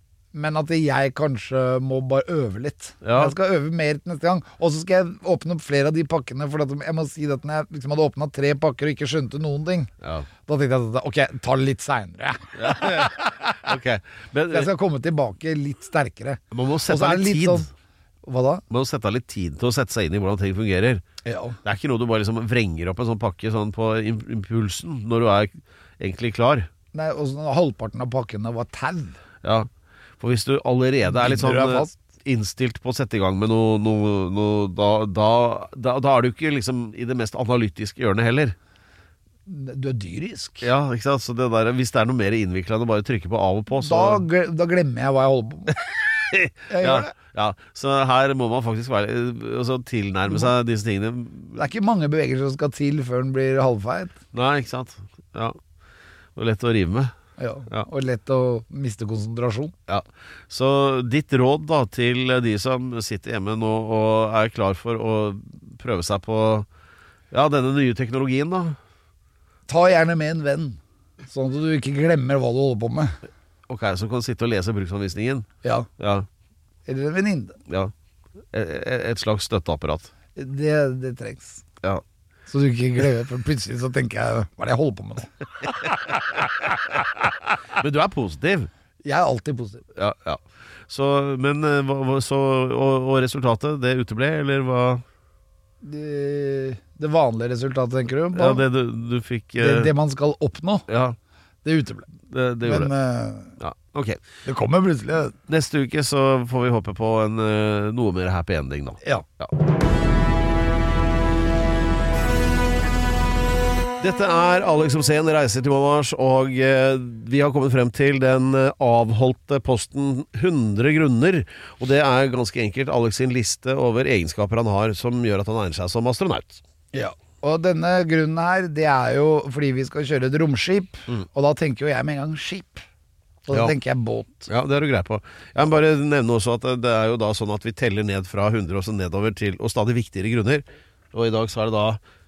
men at jeg kanskje må bare øve litt. Ja. Jeg skal øve mer til neste gang. Og så skal jeg åpne opp flere av de pakkene, for at jeg må si det at når jeg liksom hadde åpna tre pakker og ikke skjønte noen ting, Ja, da tenkte jeg at ok, ta det litt seinere. ok Men eh, Jeg skal komme tilbake litt sterkere. man må Og så sette er av det litt litt tid sånn Hva da? Man eh, må sette av litt tid til å sette seg inn i hvordan ting fungerer Det Ja. er ikke noe du bare liksom vrenger opp en sånn pakke sånn på im- impulsen Når du er egentlig klar Nei, og så halvparten av pakkene var tau. Ja, for hvis du allerede er litt sånn Binder deg eh, fast. innstilt på å sette i gang med noe, noe, noe da, da, da, da er du ikke liksom i det mest analytiske hjørnet heller Du er dyrisk. Ja, ikke sant? Så det der, hvis det er noe mer innvikla enn å bare trykke på av og på, så Da, gle- da glemmer jeg hva jeg holder på med. Jeg ja, gjør det. ja. Så her må man faktisk være, altså, tilnærme seg disse tingene. Det er ikke mange bevegelser som skal til før den blir halvfeit. Nei, ikke sant? Ja. Og lett å rive med. Ja. Ja. Og lett å miste konsentrasjon. Ja. Så ditt råd da til de som sitter hjemme nå og er klar for å prøve seg på ja, denne nye teknologien, da. Ta gjerne med en venn, sånn at du ikke glemmer hva du holder på med. Ok, Som kan sitte og lese bruksanvisningen. Ja. Ja. Eller en venninne. ja. E, Et et slags støtteapparat. Det, det trengs. Ja. Så du ikke glemmer, for plutselig så tenker jeg Hva er det jeg holder på med nå? Men du er positiv? Jeg er alltid positiv. ja, ja. Så, men, eh, hva, hva- så, og, og resultatet, det uteble, eller hva? Det, det vanlige resultatet, tenker du? På? Ja, det du, du fikk det, eh, det man skal oppnå, Ja, det uteble. det, det gjorde Men det. eh, Ja, ok. det kommer plutselig. Neste uke så får vi håpe på en, eh, noe mer happy ending, da. Ja. Dette er Alex Rosén, reiser til Mammas, og eh, vi har kommet frem til den eh, avholdte posten 100 grunner. Og det er ganske enkelt Alex sin liste over egenskaper han har som gjør at han egner seg som astronaut. Ja. Og denne grunnen her, det er jo fordi vi skal kjøre et romskip, og da tenker jo jeg med en gang skip. Og da Mm. Ja. tenker jeg båt. Ja, det er du grei på. Jeg må bare nevne også at det er jo da sånn at vi teller ned fra 100 og så nedover til og stadig viktigere grunner. Og i dag så er det da